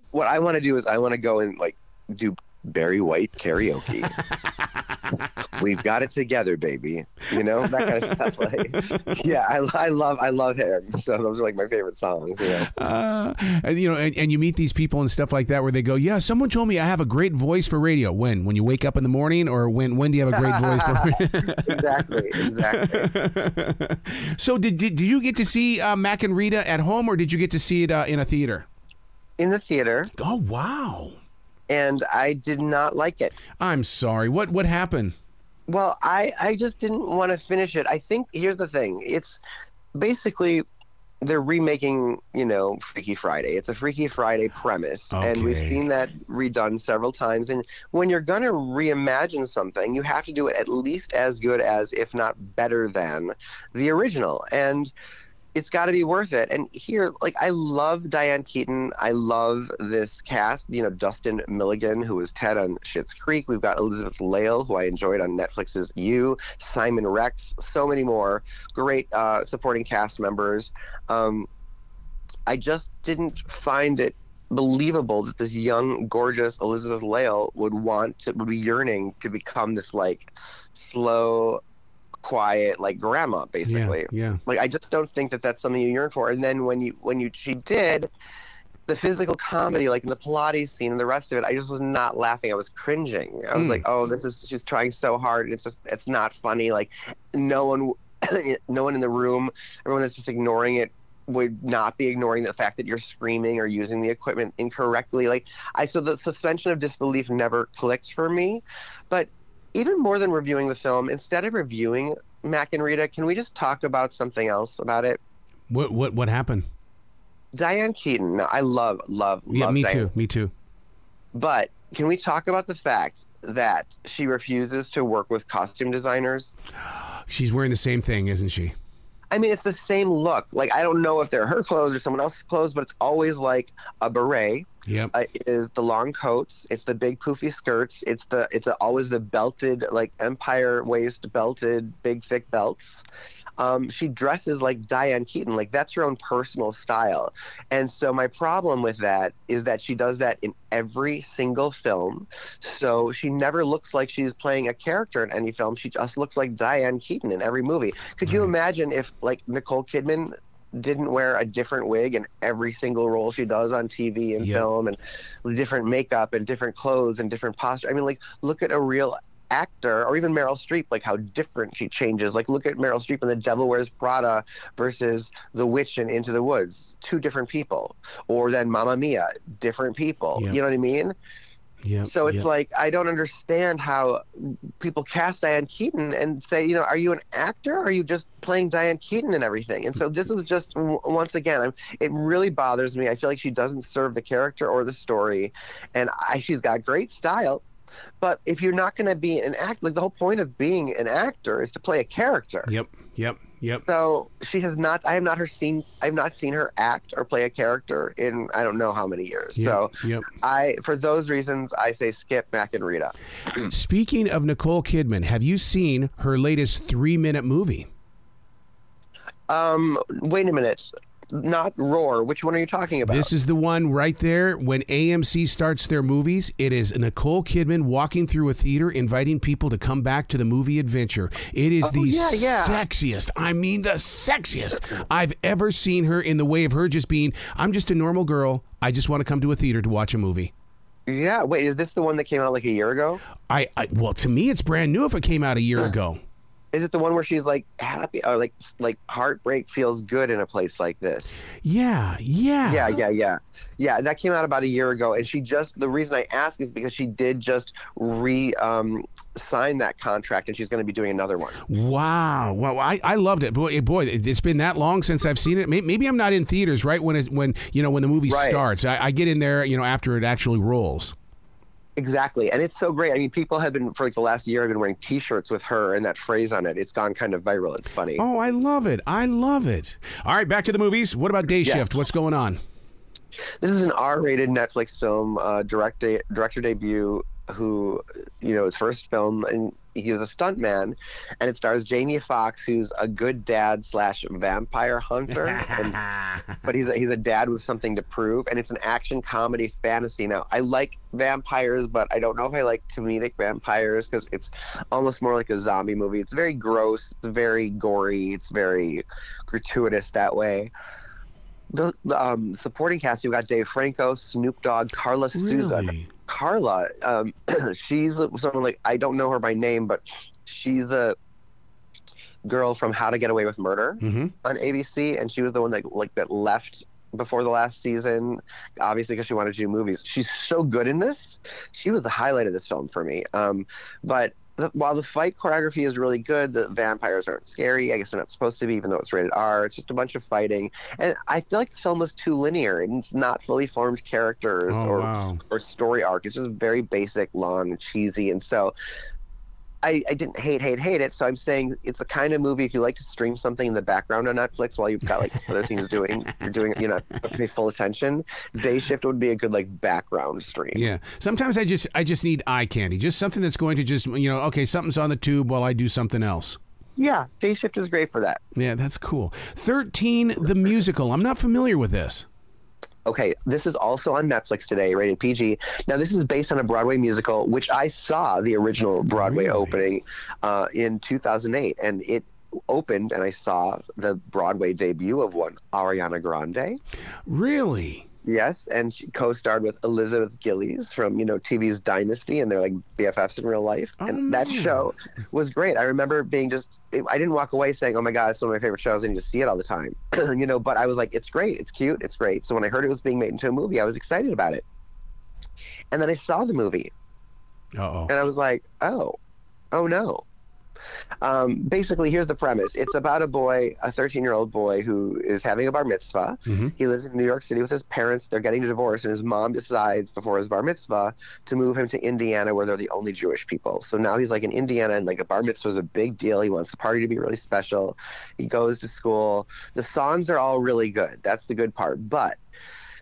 What I want to do is I want to go and like do Barry White karaoke. We've got it together, baby. You know that kind of stuff. Like, yeah, I, I love I love him. So those are like my favorite songs. You know? Uh, and you know, and, and you meet these people and stuff like that where they go, "Yeah, someone told me I have a great voice for radio." When? When you wake up in the morning, or when? When do you have a great voice for? exactly, exactly. so did, did did you get to see uh, Mack and Rita at home, or did you get to see it uh, in a theater? In the theater, Oh wow! And I did not like it. I'm sorry. What what happened? Well, I I just didn't want to finish it. I think here's the thing. It's basically they're remaking, you know, Freaky Friday. It's a Freaky Friday premise, and we've seen that redone several times. And when you're going to reimagine something, you have to do it at least as good as, if not better than, the original. And it's got to be worth it. And here, like, I love Diane Keaton. I love this cast. You know, Dustin Milligan, who was Ted on Schitt's Creek. We've got Elizabeth Lail, who I enjoyed on Netflix's You. Simon Rex. So many more great uh, supporting cast members. Um, I just didn't find it believable that this young, gorgeous Elizabeth Lail would want to, would be yearning to become this like slow, quiet, like grandma, basically. Yeah, yeah. like i just don't think that that's something you yearn for. And then when you when you she did the physical comedy like in the pilates scene and the rest of it i just was not laughing. I was cringing. I was Mm. like oh this is she's trying so hard. And it's just it's not funny. Like no one no one in the room everyone that's just ignoring it would not be ignoring the fact that you're screaming or using the equipment incorrectly. Like i so the suspension of disbelief never clicked for me. But even more than reviewing the film instead of reviewing mack and rita can we just talk about something else about it What what what happened? Diane Keaton. I love, love, Yeah, love me Diane. too. Me too. But can we talk about the fact that she refuses to work with costume designers? She's wearing the same thing, isn't she? I mean, it's the same look. Like, I don't know if they're her clothes or someone else's clothes, but it's always like a beret. Yep. Uh, is the long coats. It's the big poofy skirts. It's the it's always the belted like empire waist belted big thick belts. Um, she dresses like Diane Keaton. Like that's her own personal style. And so my problem with that is that she does that in every single film. So she never looks like she's playing a character in any film. She just looks like Diane Keaton in every movie. Could you Right. imagine if like Nicole Kidman didn't wear a different wig in every single role she does on TV and film and different makeup and different clothes and different posture. I mean, like, look at a real actor or even Meryl Streep, like how different she changes. Like, look at Meryl Streep in The Devil Wears Prada versus The Witch in Into the Woods. Two different people. Or then Mamma Mia, different people. Yeah. You know what I mean? Yep. So it's yep. like I don't understand how people cast Diane Keaton and say, you know, are you an actor? Or are you just playing Diane Keaton and everything? And so this is just once again, I'm, it really bothers me. I feel like she doesn't serve the character or the story, and I, she's got great style. But if you're not going to be an act, like the whole point of being an actor is to play a character. Yep. Yep. Yep. So she has not. I have not her seen. I have not seen her act or play a character in I don't know how many years. Yep. So Yep. I, for those reasons, I say skip Mack and Rita. Speaking of Nicole Kidman, have you seen her latest three-minute movie? Um, wait a minute. Not Roar. Which one are you talking about? This is the one right there. When AMC starts their movies, it is Nicole Kidman walking through a theater, inviting people to come back to the movie adventure. It is oh, the Oh, yeah, yeah. sexiest. I mean, the sexiest I've ever seen her. In the way of her just being, I'm just a normal girl. I just want to come to a theater to watch a movie. yeah. Wait, is this the one that came out like a year ago? I, I well, to me, it's brand new. If it came out a year ago, Is it the one where she's like happy or like like heartbreak feels good in a place like this? yeah, yeah, Yeah, yeah, yeah, yeah. That came out about a year ago, and she just the reason I ask is because she did just re um, sign that contract, and she's going to be doing another one. Wow. Well, I, I loved it. Boy, boy, it's been that long since I've seen it. Maybe, maybe I'm not in theaters right when it when you know when the movie Right. starts. I, I get in there, you know, after it actually rolls. Exactly, and it's so great. I mean, people have been for like the last year I've been wearing T-shirts with her and that phrase on it. It's gone kind of viral. It's funny. Oh, I love it. I love it. All right, back to the movies. What about Day Yes. Shift? What's going on? This is an R-rated Netflix film, uh, direct director debut. Who, you know, his first film, and he was a stuntman, and it stars Jamie Foxx, who's a good dad slash vampire hunter, and but he's a, he's a dad with something to prove, and it's an action comedy fantasy. Now, I like vampires, but I don't know if I like comedic vampires because it's almost more like a zombie movie. It's very gross, it's very gory, it's very gratuitous that way. The, um, supporting cast, you've got Dave Franco, Snoop Dogg, Karla Souza. Karla, um, she's someone like I don't know her by name, but she's a girl from How to Get Away with Murder hmm on ABC, and she was the one that like that left before the last season, obviously because she wanted to do movies. She's so good in this. She was the highlight of this film for me. Um, but the, while the fight choreography is really good, the vampires aren't scary. I guess they're not supposed to be, even though it's rated R. It's just a bunch of fighting, and I feel like the film was too linear and it's not fully formed characters Oh, or wow. or story arc. It's just very basic, long, and cheesy. And so I, I didn't hate, hate, hate it. So I'm saying it's the kind of movie if you like to stream something in the background on Netflix while you've got like other things doing, you're doing, you're not paying full attention. Day Shift would be a good like background stream. Yeah. Sometimes I just I just need eye candy, just something that's going to just you know okay something's on the tube while I do something else. Yeah, Day Shift is great for that. Yeah, that's cool. Thirteen, the musical. I'm not familiar with this. Okay, this is also on Netflix today, rated PG. Now, this is based on a Broadway musical, which I saw the original Broadway Really? opening uh, in 2008, and it opened, and I saw the Broadway debut of one, Ariana Grande. Really? Yes, and she co-starred with Elizabeth Gillies from you know TV's Dynasty, and they're like BFFs in real life. Oh, and that show was great. I remember being just I didn't walk away saying, "Oh my god, it's one of my favorite shows. I need to see it all the time," you know. But I was like, "It's great. It's cute. It's great." So when I heard it was being made into a movie, I was excited about it. And then I saw the movie, Uh oh. and I was like, "Oh, oh no." Um, basically, here's the premise: It's about a boy, a 13-year-old boy, who is having a bar mitzvah. hmm He lives in New York City with his parents. They're getting a divorce, and his mom decides before his bar mitzvah to move him to Indiana, where they're the only Jewish people. So now he's like in Indiana, and like a bar mitzvah is a big deal. He wants the party to be really special. He goes to school. The songs are all really good. That's the good part. But